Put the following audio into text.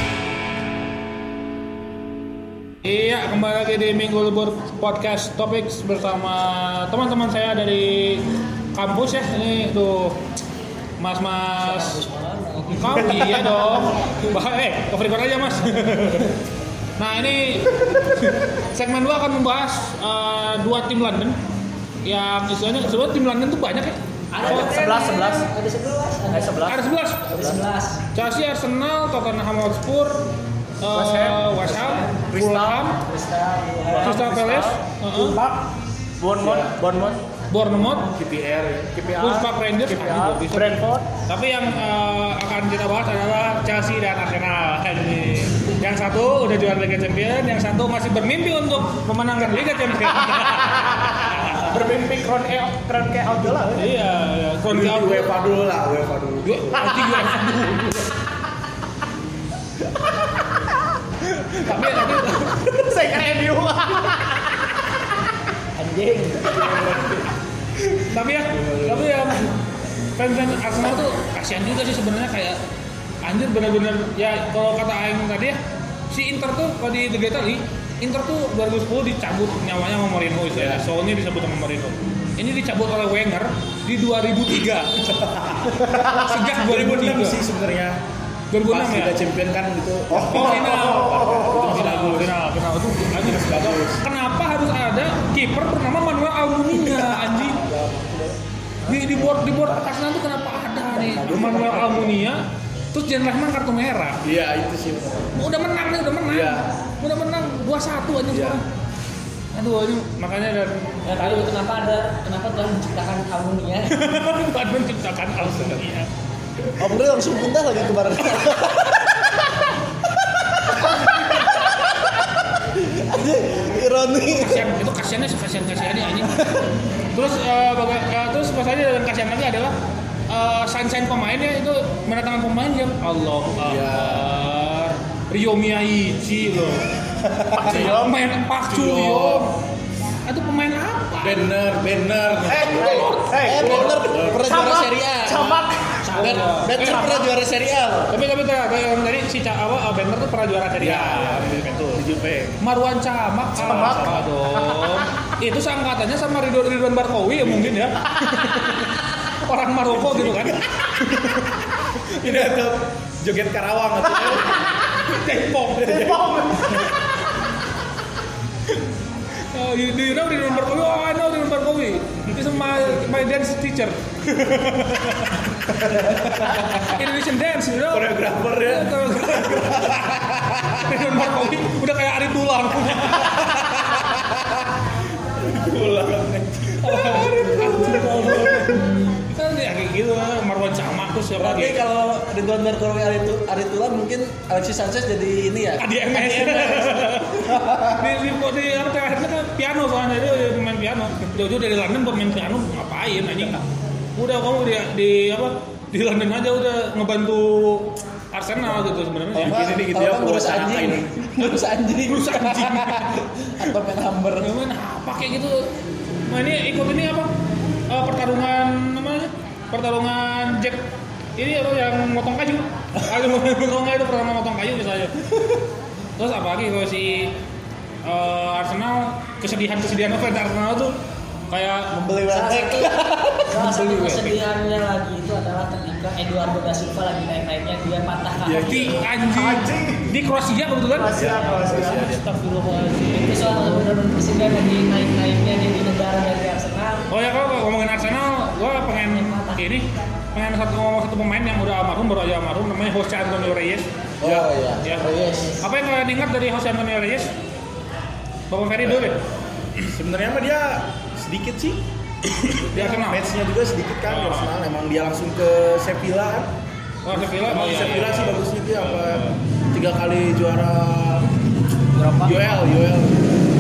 Iya, kembali lagi di Minggu Libur Podcast Topics bersama teman-teman saya dari kampus ya. Ini tuh mas-mas. Kamu iya dong. Bah, eh, cover aja mas. Nah ini segmen 2 akan membahas eh, dua tim London yang istilahnya sebenarnya tim London tuh banyak ya. sebelas sebelas ada sebelas ada sebelas Ada 11. ada sebelas Chelsea, Arsenal, Tottenham Hotspur, eh, West Ham, Fulham, Crystal Crystal Palace, eh, heeh, Bournemouth, Bournemouth, Bournemouth, KPR, ya. KPR, Wolves Park Rangers, KPR, aduh, bisa. Brentford, Tapi yang eh, akan kita bahas adalah Chelsea dan Arsenal. Ini. Yang satu udah juara Liga Champions, yang satu masih bermimpi untuk memenangkan Liga Champions. bermimpi crown E, crown ke out lah. iya, iya. Konti out. UEFA dulu lah, UEFA dulu. Yo, nanti gue dulu. Tapi nanti Saya kira MU. anjing tapi ya tapi ya fans fans Arsenal tuh kasihan juga sih sebenarnya kayak anjir benar-benar ya kalau kata Aing tadi ya si Inter tuh kalau di Liga Itali Inter tuh 2010 dicabut nyawanya sama Mourinho istilahnya soalnya disebut sama Mourinho ini dicabut oleh Wenger di 2003 sejak 2003 sih sebenarnya. 2006 Pas ya Liga Champion kan gitu. oh, final final Itu final final bagus. final itu anjir Bagus. kenapa harus ada kiper bernama Manuel Almunia anjing di di board di board Arsenal tuh kenapa ada nih Manuel Almunia terus Jan Rahman kartu merah Iya, itu sih. Eh, udah menang nih udah menang Iya. udah menang 2-1 anjing Iya. sekarang aduh anjing makanya dan nggak tahu Ya, kenapa ada kenapa Tuhan menciptakan ya? harmonia Tuhan menciptakan Almunia Om Ril langsung pindah lagi ke Barang. Anjing, Ironi. kasihan itu kasihannya sekasihan kasihannya anjing terus eh, baga- eh, terus pasalnya dalam kasihan lagi adalah eh, sign sign pemainnya ya, itu mendatangkan pemain yang Allah Iya. Akbar Rio Miyaichi loh Pak Cuyom main Pak Cuyom itu pemain apa Banner, banner. Eh, eh, eh, Eh, Benner pernah juara Camat, Serie A. camat. Ben- Benner pernah juara Serie A. loh. Iya. Eh, tapi tapi tadi tadi- tadi si Ca- apa eh, Bender tuh pernah juara Iya, Serie A Di Juve. Marwan Camak Camak. ah, dong itu seangkatannya sama Ridwan Ridwan Barkowi ya mungkin ya orang Maroko gitu kan Ini ada joget Karawang atau Depok. Oh, you, do you know Ridwan Barkowi? Oh, I know Ridwan Barkowi. He's my my dance teacher. Indonesian dance, you know? Koreografer ya. Ridwan Barkowi udah kayak Ari Tulang. Kan dia kayak gitu, Marwan Camak tuh siapa Berarti lagi? kalau Ridwan Mercury Aritu, Aritula mungkin Alexis Sanchez jadi ini ya. Adi MS. di di di apa terakhirnya kan piano soalnya dia udah main piano. Jauh-jauh dari London buat main piano ngapain anjing? Udah kamu di, di apa di London aja udah ngebantu Arsenal gitu sebenarnya. ya. Eh, Kalau nggak- Gini nih gitu kalau ya, nggak ngurus pengusaha kan anjing, ini. ngurus anjing, Ngurus anjing. atau main hammer. Cuman apa kayak gitu? Nah ini ikut ini apa? Eh, pertarungan namanya? Pertarungan Jack ini apa yang motong kayu? Ada motong kayu itu pertarungan motong kayu misalnya. Terus apa lagi kalau si eh, Arsenal kesedihan kesedihan fans Arsenal tuh kayak Beli salah warteg. satu salah satu kesedihannya lagi itu adalah ketika Eduardo da Silva lagi naik-naiknya dia patah kaki Iya. di Iya, anjing di Kroasia kebetulan. Kroasia, Kroasia. Astagfirullahaladzim. itu soal benar-benar kesedihan lagi naik-naiknya dia di negara dari Arsenal Oh ya kalau ngomongin Arsenal, gua pengen ini pengen satu ngomong satu pemain yang udah almarhum baru aja almarhum namanya Jose Antonio Reyes. Oh iya, Ya. Oh, yes. Apa yang kalian ingat dari Jose Antonio Reyes? Bapak Ferry dulu deh. Sebenarnya mah dia sedikit sih. Dia kenal. Matchnya juga sedikit kan Oh. Arsenal. Emang dia langsung ke Sevilla kan. Wah, Sevilla. Emang Oh, iya, Sevilla iya. sih bagusnya dia apa tiga kali juara UL UL